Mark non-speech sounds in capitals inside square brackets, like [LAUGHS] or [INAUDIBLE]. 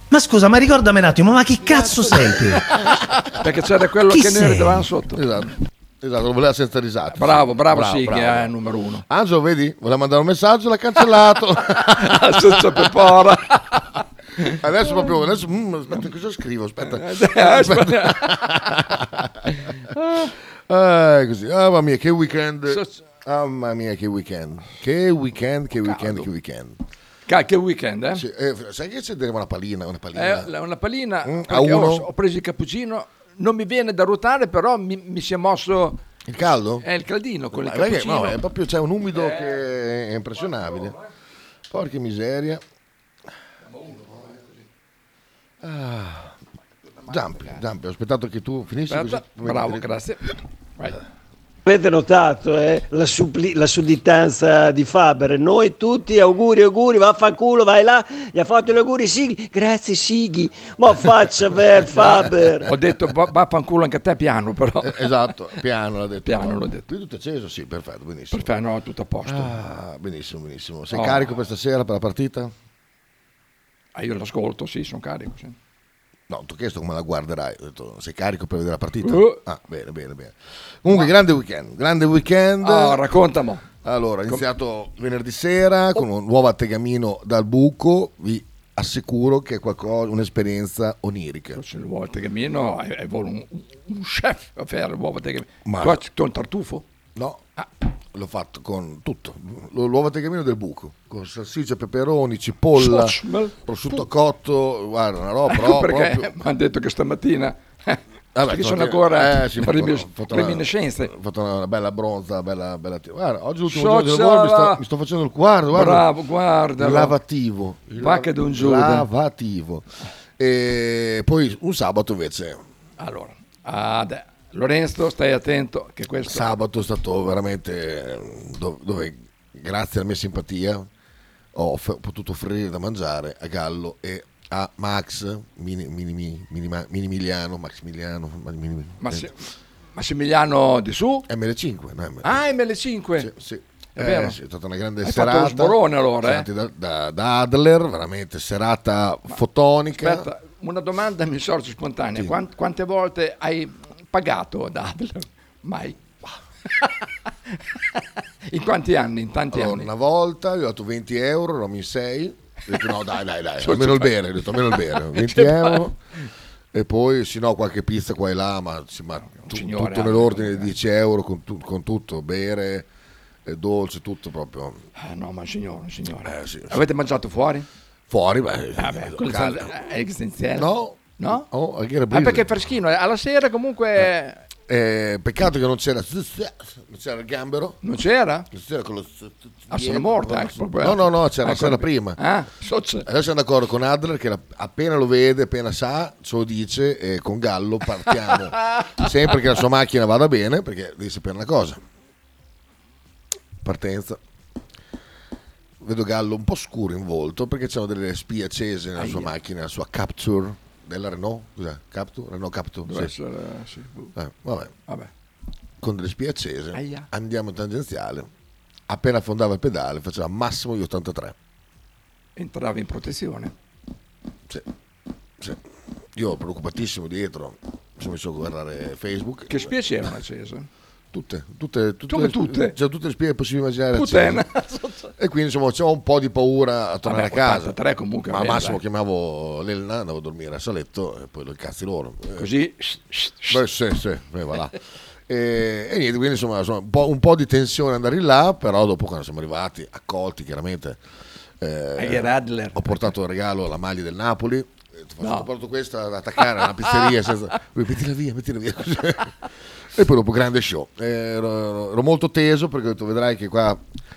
Ma scusa, ma ricordami un attimo, ma che cazzo sei te? Perché c'era quello Chi che nero sei? davanti sotto. Esatto. Esatto, lo voleva senza risate. Bravo, bravo, eh, sì, bravo. che è il numero uno. Angelo, vedi? Voleva mandare un messaggio, l'ha [LAUGHS] cancellato. Senza Ah, pepora. [LAUGHS] Adesso proprio, adesso, mm, aspetta, cosa scrivo? Aspetta. Eh, [LAUGHS] Ah, così. Ah, mamma mia, che weekend. Ah, mamma mia, che weekend. Che weekend, che weekend, che weekend. Ca- Che weekend, eh? Sì, eh, sai che c'è una palina, una palina. Eh, la- una palina. Mm, perché a uno? Ho, ho preso il cappuccino. Non mi viene da ruotare, però mi, mi si è mosso. Il caldo? È il caldino con il Ma guarda che- cappuccino. Eh. no, è proprio, c'è un umido che è impressionabile. Porca miseria. Ah. Giampi, Giampi, ho aspettato che tu finissi Aspetta, così. bravo, grazie. Vai. Avete notato eh, la, suppli- la sudditanza di Faber? Noi tutti auguri, auguri, vaffanculo, vai là, gli ha fatto gli auguri Sighi, grazie Sighi, ma faccia per [LAUGHS] Faber. Eh, Ho detto va- vaffanculo anche a te piano però. Esatto, piano l'ha detto. Piano l'ho detto. Qui tutto acceso, sì, perfetto, benissimo. Perfetto, no, tutto a posto. Ah, benissimo, benissimo. Sei Oh. carico per stasera per la partita? Ah, io l'ascolto, sì, sono carico. sì. No, ti ho chiesto come la guarderai, ho detto sei carico per vedere la partita? Eh. Ah, bene, bene, bene. Comunque, grande weekend, grande weekend. Ah, raccontamo. Allora, è iniziato venerdì sera con un nuovo attegamino dal buco, vi assicuro che è qualcosa, un'esperienza onirica. Il nuovo attegamino è, è volo eh, un, un chef a fare il nuovo attegamino. Ma- Qua c'è un tartufo? No, l'ho fatto con tutto, L- l'uovo attegamino del buco, con salsiccia, peperoni, cipolla, Schmel- prosciutto cotto, guarda, una roba Ecco proprio... perché [LAUGHS] mi hanno detto che stamattina Vabbè, ci so che- sono ancora eh, sì, ho fatto- rimis- ho fatto una- reminiscenze. Ho fatto una bella bronza, bella, bella guarda, oggi è l'ultimo Sociala. giorno di lavoro, mi sto, mi sto facendo il guardo, guarda. Bravo, guardalo. Il lavativo. Il Va la- che d'un Giuda. Lavativo. E poi un sabato invece, Allora, ad- Lorenzo, stai attento che questo sabato è stato veramente eh, do- dove grazie alla mia simpatia ho f- potuto offrire da mangiare a Gallo e a Max Mini, mini, mini, mini, Mini Miliano, Max Miliano, Mini- eh. Massi- Massimiliano di su? ML5, no, ML5. Ah, ML5. Sì, sì. Eh, È vero. sì, è stata una grande Hai serata. fatto lo sborone allora, eh? Serati da, da- da Adler, veramente serata fotonica. Aspetta, una domanda mi sorge spontanea. Sì. Quan- quante volte hai pagato ad Adler? Mai. [LAUGHS] in quanti anni? In tanti Allora, anni. una volta gli ho dato 20 euro, Romy 6. Ho detto no, dai, dai, dai, [LAUGHS] Cioè, almeno il cioè, bere, ho detto almeno il [LAUGHS] bere, che 20 palle. euro. E poi, se no, qualche pizza qua e là, ma, sì, ma tu- signore, tutto Adler, nell'ordine di 10 euro con, tu- con tutto, bere, eh, dolce, tutto proprio. Ah, no, ma signore, signore. Eh, sì, sì. Avete mangiato fuori? Fuori, beh, eh, Vabbè, quello caldo. è esistenziale. No? No? Oh, anche era Ah, brivido. perché è freschino. eh, Alla sera comunque... Eh. Eh, peccato che non c'era, non c'era il gambero. Non c'era? Non c'era quello... Ah, sono morto. eh, proprio- No, no, no, c'era, Ah, c'era quello- prima. Ah, so c'è. Adesso siamo d'accordo con Adler che la- appena lo vede, appena sa, ce lo dice e con Gallo [LAUGHS] partiamo. Sempre che la sua macchina vada bene, perché devi sapere una cosa. Partenza. Vedo Gallo un po' scuro in volto perché c'erano delle spie accese nella sua macchina, la sua Capture della Renault. Cos'è? Capture? Renault Deve Capture. sì. essere- sì, boh. Eh, vabbè. Vabbè. Con delle spie accese Aia. andiamo in tangenziale. Appena affondava il pedale faceva massimo gli 83. Entrava in protezione. Sì, sì. Io ero preoccupatissimo dietro, mi sono messo a guardare Facebook. Che spie c'erano accese? Tutte, tutte, tutte, Come tutte? Cioè, tutte le spie possibili immaginare. Puttana. [LAUGHS] accese. E quindi insomma c'ho un po' di paura a tornare Vabbè, a casa. 83 comunque, Ma al vabbè, massimo dai. chiamavo l'Elna, andavo a dormire a Saletto e poi lo incazzi loro. Eh, Così... Beh, sì, sì, beh, va là. E, e niente, quindi insomma, insomma, un, po', un po' di tensione andare in là, però dopo quando siamo arrivati, accolti chiaramente, eh, Era Adler. ho portato il regalo alla maglia del Napoli, eh, ti faccio No. ho portato questa ad attaccare alla [LAUGHS] pizzeria, senza... lui, mettila via, mettila via. così. e poi dopo grande show, Eh, ero, ero molto teso perché ho detto vedrai che qua